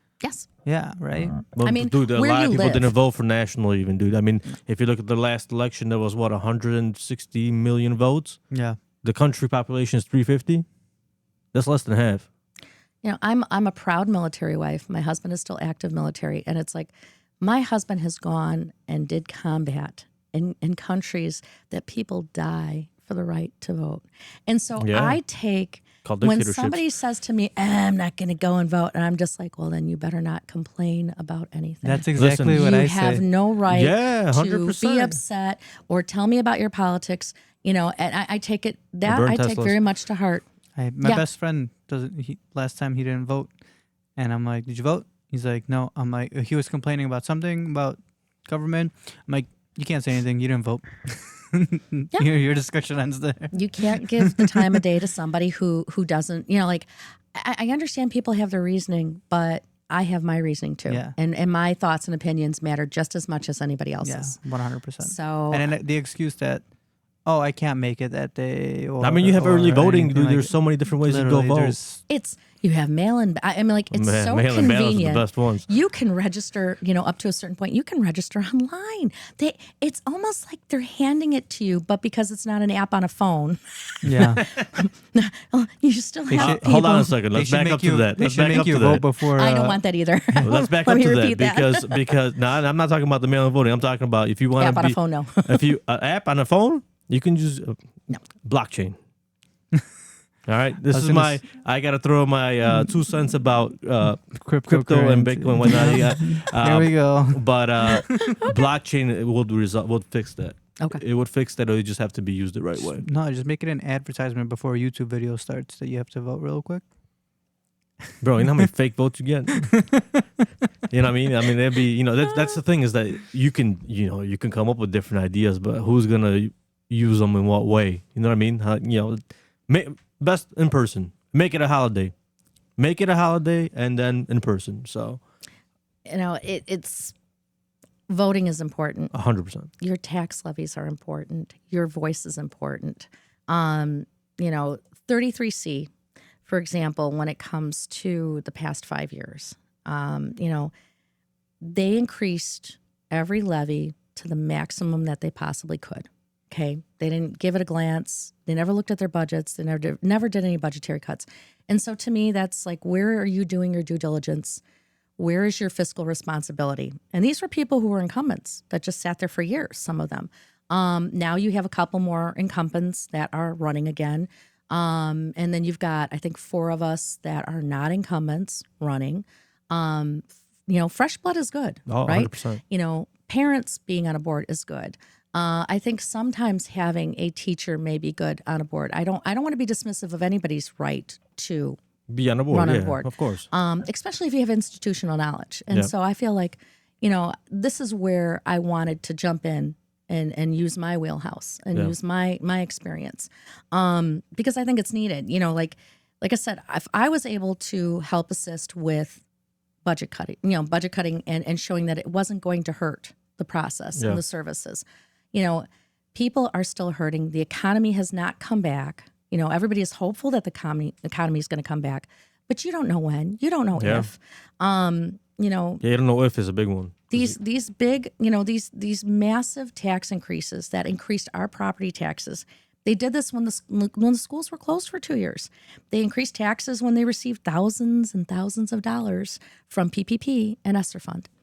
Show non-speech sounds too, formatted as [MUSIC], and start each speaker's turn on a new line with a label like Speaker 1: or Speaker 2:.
Speaker 1: yes.
Speaker 2: Yeah, right.
Speaker 3: Well,
Speaker 1: I mean,
Speaker 3: dude, a
Speaker 1: where
Speaker 3: lot
Speaker 1: you
Speaker 3: of people
Speaker 1: live.
Speaker 3: didn't vote for national, even, dude. I mean, if you look at the last election, there was what 160 million votes.
Speaker 2: Yeah,
Speaker 3: The country population is 350. That's less than half.
Speaker 1: You know, I'm I'm a proud military wife. My husband is still active military, and it's like my husband has gone and did combat in in countries that people die for the right to vote. And so
Speaker 3: Yeah.
Speaker 1: I take
Speaker 3: Called
Speaker 1: when
Speaker 3: dictatorships.
Speaker 1: somebody says to me, "Eh, "I'm not going to go and vote," and I'm just like, "Well, then you better not complain about anything."
Speaker 2: that's exactly
Speaker 3: Listen.
Speaker 2: what
Speaker 1: you
Speaker 2: I
Speaker 1: have
Speaker 2: say.
Speaker 1: no right
Speaker 3: Yeah,
Speaker 1: to
Speaker 3: 100%.
Speaker 1: be upset or tell me about your politics. You know, and I, I take it that
Speaker 3: burn
Speaker 1: I take
Speaker 3: Teslas.
Speaker 1: very much to heart.
Speaker 2: I, my
Speaker 1: Yeah.
Speaker 2: best friend doesn't. He, last time he didn't vote, and I'm like, "Did you vote?" He's like, "No." I'm like, he was complaining about something about government. I'm like, "You can't say anything. You didn't vote." [LAUGHS] your, your discussion ends there.
Speaker 1: you can't give the time of day to somebody who who doesn't you know like I, I understand people have their reasoning but i have my reasoning too
Speaker 2: Yeah.
Speaker 1: and and my thoughts and opinions matter just as much as anybody
Speaker 2: Yeah,
Speaker 1: else's
Speaker 2: one hundred percent.
Speaker 1: so
Speaker 2: And then the excuse that, "Oh, I can't make it that day." Or,
Speaker 3: I mean, you have early
Speaker 2: or
Speaker 3: voting,
Speaker 2: anything
Speaker 3: dude.
Speaker 2: like-
Speaker 3: there's so many different ways to go
Speaker 2: literally,
Speaker 3: vote.
Speaker 2: there's-
Speaker 1: it's you have mail in i I mean like it's
Speaker 3: Man,
Speaker 1: so
Speaker 3: mail and ballots are the
Speaker 1: convenient
Speaker 3: best ones.
Speaker 1: you can register you know up to a certain point you can register online they it's almost like they're handing it to you but because it's not an app on a phone [LAUGHS]
Speaker 2: Yeah.
Speaker 1: you still have
Speaker 3: Uh,
Speaker 1: people
Speaker 3: hold on a second.
Speaker 2: They
Speaker 3: Let's
Speaker 2: should
Speaker 3: back
Speaker 2: make
Speaker 3: up
Speaker 2: you,
Speaker 3: to that.
Speaker 2: They
Speaker 3: Let's
Speaker 2: should
Speaker 3: back
Speaker 2: make
Speaker 3: up
Speaker 2: you
Speaker 3: to
Speaker 2: vote
Speaker 3: that.
Speaker 2: before.
Speaker 1: i don't
Speaker 2: uh,
Speaker 1: want that
Speaker 3: [LAUGHS]
Speaker 1: either [LAUGHS]
Speaker 3: Let's back
Speaker 1: Let
Speaker 3: up
Speaker 1: me
Speaker 3: to that,
Speaker 1: repeat
Speaker 3: because because no, I'm not talking about the mail and voting. I'm talking about if you want
Speaker 1: App
Speaker 3: to
Speaker 1: on a
Speaker 3: be,
Speaker 1: phone, no.
Speaker 3: if you uh, app on a phone, you can use uh,
Speaker 1: [LAUGHS]
Speaker 3: blockchain. All right, this
Speaker 2: was
Speaker 3: is
Speaker 2: gonna
Speaker 3: my.
Speaker 2: s-
Speaker 3: I gotta throw my uh, two cents about uh, crypto and
Speaker 2: cryptocurrency.
Speaker 3: Bitcoin,
Speaker 2: [LAUGHS]
Speaker 3: whatnot. Yeah.
Speaker 2: There
Speaker 3: Um,
Speaker 2: we go.
Speaker 3: But
Speaker 1: [LAUGHS]
Speaker 3: uh, blockchain would result would fix that.
Speaker 1: Okay.
Speaker 3: it would fix that. It would just have to be used the right
Speaker 1: [LAUGHS]
Speaker 3: way.
Speaker 2: No, just make it an advertisement before a YouTube video starts that you have to vote real quick. [LAUGHS]
Speaker 3: Bro, you know how many fake votes you get? you know what I mean? I mean, there'd be, you know, that, that's the thing is that you can, you know, you can come up with different ideas, but who's going to use them in what way? You know what I mean? How, you know, ma- best in person. Make it a holiday. Make it a holiday and then in person. So
Speaker 1: you know it, it's voting is important
Speaker 3: 100%.
Speaker 1: your tax levies are important. Your voice is important. Um, you know, 33C, for example, when it comes to the past five years, um, you know, they increased every levy to the maximum that they possibly could. Okay, they didn't give it a glance. They never looked at their budgets. They never did, never did any budgetary cuts. And so, to me, that's like, where are you doing your due diligence? where is your fiscal responsibility? And these were people who were incumbents that just sat there for years, some of them. Um, now you have a couple more incumbents that are running again. Um, and then you've got, I think, four of us that are not incumbents running. Um, you know, fresh blood is good,
Speaker 3: Oh,
Speaker 1: right?
Speaker 3: 100%.
Speaker 1: You know, parents being on a board is good. Uh, I think sometimes having a teacher may be good on a board. I don't. I don't want to be dismissive of anybody's right to
Speaker 3: Be on a board.
Speaker 1: Run on
Speaker 3: yeah,
Speaker 1: board.
Speaker 3: Of course.
Speaker 1: um, especially if you have institutional knowledge. And
Speaker 3: Yeah.
Speaker 1: so I feel like, you know, this is where I wanted to jump in and and use my wheelhouse and
Speaker 3: Yeah.
Speaker 1: use my my experience um, because I think it's needed. You know, like like I said, if I was able to help assist with budget cutting, you know, budget cutting and and showing that it wasn't going to hurt the process
Speaker 3: Yeah.
Speaker 1: and the services, you know. People are still hurting. The economy has not come back. You know, everybody is hopeful that the economy economy is going to come back, but you don't know when. You don't know
Speaker 3: Yeah.
Speaker 1: if. Um, you know,
Speaker 3: Yeah, you don't know if it's a big one.
Speaker 1: these these big you know these these massive tax increases that increased our property taxes they did this when the s- when the schools were closed for 2 years they increased taxes when they received thousands and thousands of dollars from PPP and ESSER fund